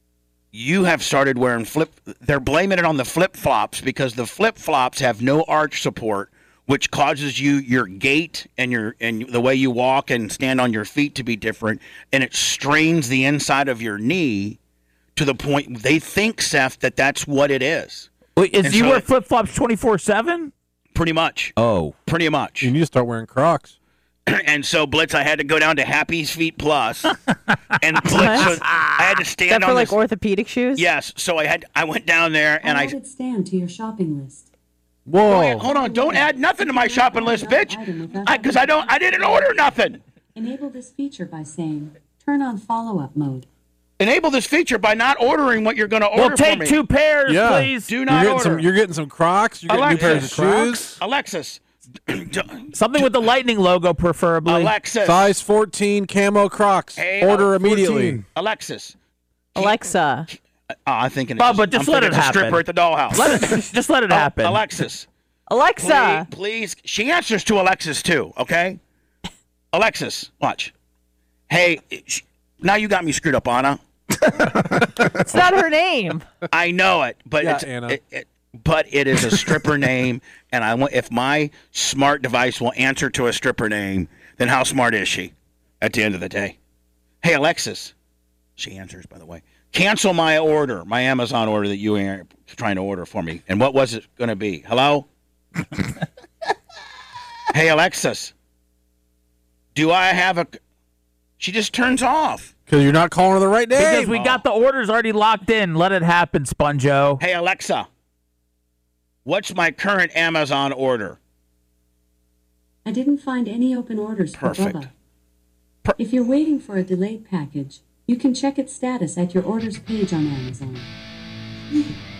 you have started wearing flip. They're blaming it on the flip flops because the flip flops have no arch support, which causes you your gait and your and the way you walk and stand on your feet to be different, and it strains the inside of your knee to the point they think, Seth, that that's what it is. Wait, is And you so wear it- flip flops twenty four seven? Pretty much. Oh, Pretty much. You need to start wearing Crocs. and so Blitz, I had to go down to Happy's Feet Plus, and Blitz, so I had to Is that stand for on like this. orthopedic shoes? yes, so I had I went down there and How I would it stand to your shopping list? Whoa. Wait, hold on. Don't add nothing to my shopping list, bitch. Because I, don't. I didn't order nothing. Enable this feature by saying, turn on follow-up mode. Enable this feature by not ordering what you're going to order well, for take me. two pairs, yeah. please. Do not you're getting order. Some, you're getting some Crocs. You're getting new pairs of shoes. Alexis. d- Something with the lightning logo, preferably. Alexis. Size 14 camo Crocs. Hey, Order uh, immediately. Alexis. Alexa. Uh, I'm thinking. Bubba, it's- I'm just let thinking it it's a stripper at the happen. dollhouse. Let it, just let it happen. Alexis. Alexa. Please, please. She answers to Alexis too. Okay. Alexis, watch. Hey, sh- now you got me screwed up, Anna. It's not her name. I know it, but Yeah, it's, Anna. It, it- but it is a stripper name, and I want if my smart device will answer to a stripper name, then how smart is she? At the end of the day, hey Alexis, she answers. By the way, cancel my order, my Amazon order that you are trying to order for me. And what was it going to be? Hello. hey Alexis, do I have a? She just turns off. Because you're not calling on the right because name. we got the orders already locked in. Let it happen, Sponjo. Hey Alexa, what's my current Amazon order? I didn't find any open orders for Perfect. Bubba. Per- if you're waiting for a delayed package, you can check its status at your orders page on Amazon.